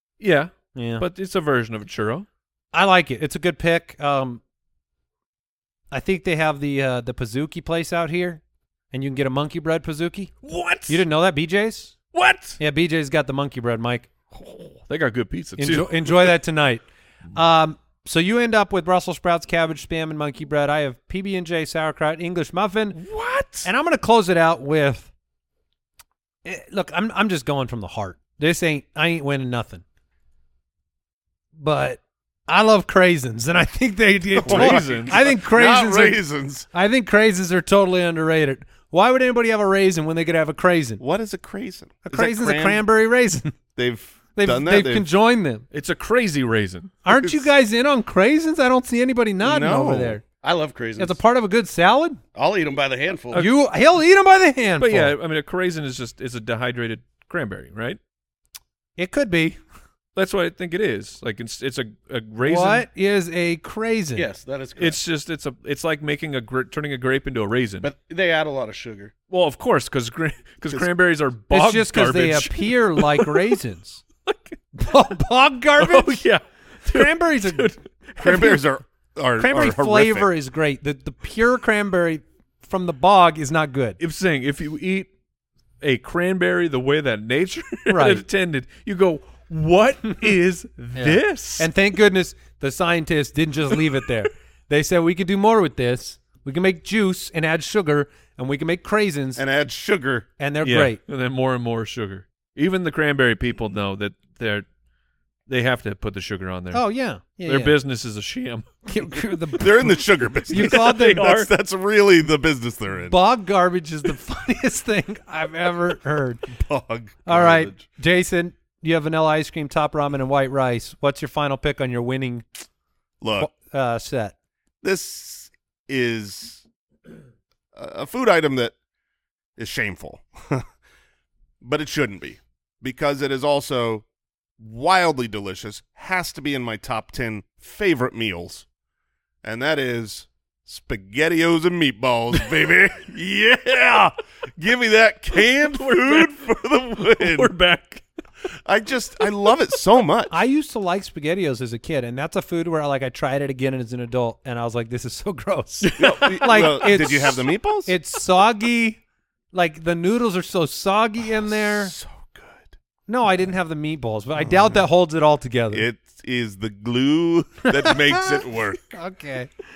Yeah, Yeah, but but it's a version of a churro. I like it. It's a good pick. Um, I think they have the uh, the Pazuki place out here, and you can get a monkey bread Pazuki. What? You didn't know that BJ's? What? Yeah, BJ's got the monkey bread, Mike. Oh, They got good pizza Enjoy, too. enjoy that tonight. Um, so you end up with Brussels sprouts, cabbage, spam, and monkey bread. I have PB and J sauerkraut, English muffin, What? and I'm going to close it out with. eh, Look, I'm I'm just going from the heart. This ain't I ain't winning nothing. But I love craisins, and I think they get Raisins? I think Not craisins. Are, raisins. I think craisins are totally underrated. Why would anybody have a raisin when they could have a craisin? What is a craisin? A Is that craisin's cran- a cranberry raisin. They've, They've done that. they've conjoined them. It's a crazy raisin. Aren't you guys in on craisins? I don't see anybody nodding No. over there. I love craisins. It's a part of a good salad. I'll eat them by the handful. Uh, You he'll eat them by the hand. But yeah, I mean a craisin is just is a dehydrated cranberry, right? it could be. That's what I think it is. Like it's it's a, a raisin. What is a craisin? yes, that is correct. It's just it's a it's like making a gra- turning a grape into a raisin. but they add a lot of sugar. well, of course, because because Just- cranberries are it's bog just because garbage. they appear like raisins. Bog garbage. Oh yeah, Cranberries are Cranberries are are cranberry are horrific. flavor is great. The the pure cranberry from the bog is not good. I'm saying if you eat a cranberry the way that nature Right. intended, you go, what is this? And thank goodness the scientists didn't just leave it there. they said we could do more with this. We can make juice and add sugar, and we can make craisins, and, and add sugar. they're Yeah, great. And then more and more sugar. Even the cranberry people know that they're they have to put the sugar on there. Oh yeah, yeah Their yeah. business is a sham. the They're in the sugar business. You thought they that's, are. That's really the business they're in. bog garbage is the funniest thing I've ever heard. Bog. All right, garbage. Jason, you have vanilla ice cream, top ramen, and white rice. What's your final pick on your winning Look, uh, set? this is a a food item that is shameful, but it shouldn't be because it is also wildly delicious. Has to be in my top ten favorite meals, and that is spaghettios and meatballs, baby. yeah, give me that canned food for the win. We're back. I just I love it so much. I used to like SpaghettiOs as a kid, and that's a food where I like I tried it again as an adult, and I was like, "This is so gross." like, Well, it's- did you have the meatballs? it's soggy. Like the noodles are so soggy in there. so good. No, I didn't have the meatballs, Mm. but I doubt that holds it all together. It is the glue that makes it work. okay.